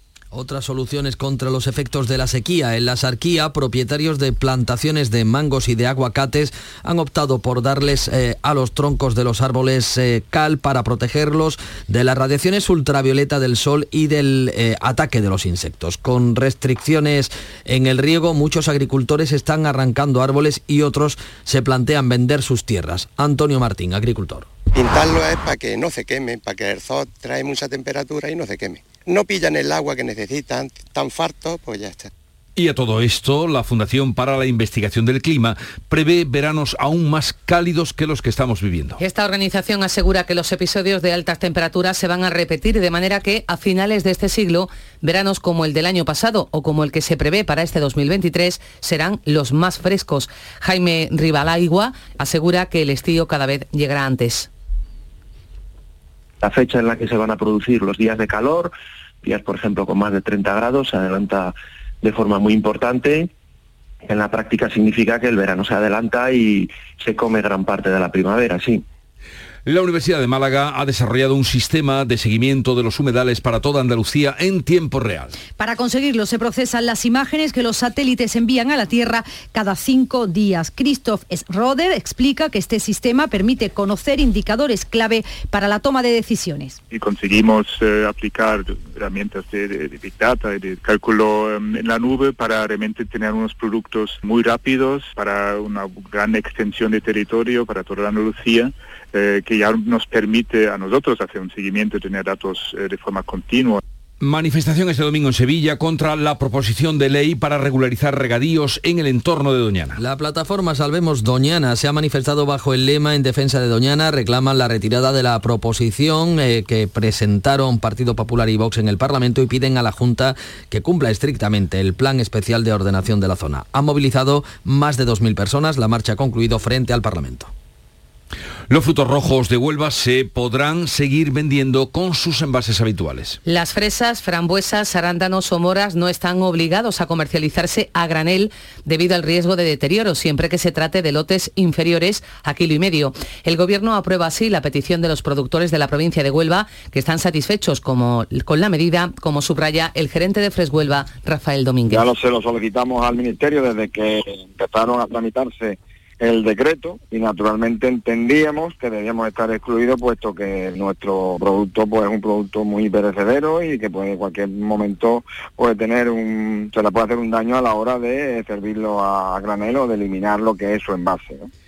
Otras soluciones contra los efectos de la sequía. En la Sarquía, propietarios de plantaciones de mangos y de aguacates han optado por darles eh, a los troncos de los árboles eh, cal para protegerlos de las radiaciones ultravioleta del sol y del eh, ataque de los insectos. Con restricciones en el riego, muchos agricultores están arrancando árboles y otros se plantean vender sus tierras. Antonio Martín, agricultor. Pintarlo es para que no se queme, para que el sol trae mucha temperatura y no se queme no pillan el agua que necesitan, tan farto, pues ya está. Y a todo esto, la Fundación para la Investigación del Clima prevé veranos aún más cálidos que los que estamos viviendo. Esta organización asegura que los episodios de altas temperaturas se van a repetir de manera que a finales de este siglo, veranos como el del año pasado o como el que se prevé para este 2023 serán los más frescos. Jaime Rivalaigua asegura que el estío cada vez llegará antes la fecha en la que se van a producir los días de calor, días por ejemplo con más de 30 grados, se adelanta de forma muy importante. En la práctica significa que el verano se adelanta y se come gran parte de la primavera, sí. La Universidad de Málaga ha desarrollado un sistema de seguimiento de los humedales para toda Andalucía en tiempo real. Para conseguirlo se procesan las imágenes que los satélites envían a la Tierra cada cinco días. Christoph Schroeder explica que este sistema permite conocer indicadores clave para la toma de decisiones. Y conseguimos eh, aplicar herramientas de, Big Data y de cálculo em, en la nube para realmente tener unos productos muy rápidos para una gran extensión de territorio para toda Andalucía eh, que ya nos permite a nosotros hacer un seguimiento y tener datos eh, de forma continua. Manifestación este domingo en Sevilla contra la proposición de ley para regularizar regadíos en el entorno de Doñana. La plataforma Salvemos Doñana se ha manifestado bajo el lema en defensa de Doñana. Reclaman la retirada de la proposición eh, que presentaron Partido Popular y Vox en el Parlamento y piden a la Junta que cumpla estrictamente el plan especial de ordenación de la zona. Han movilizado más de 2.000 personas. La marcha ha concluido frente al Parlamento. Los frutos rojos de Huelva se podrán seguir vendiendo con sus envases habituales. Las fresas, frambuesas, arándanos o moras no están obligados a comercializarse a granel debido al riesgo de deterioro, siempre que se trate de lotes inferiores a kilo y medio. El Gobierno aprueba así la petición de los productores de la provincia de Huelva, que están satisfechos como, con la medida, como subraya el gerente de Freshuelva, Rafael Domínguez. Ya lo se lo solicitamos al Ministerio desde que empezaron a tramitarse el decreto y naturalmente entendíamos que debíamos estar excluidos puesto que nuestro producto pues es un producto muy perecedero y que puede en cualquier momento puede tener un se le puede hacer un daño a la hora de servirlo a granel o de eliminar lo que es su envase. ¿no?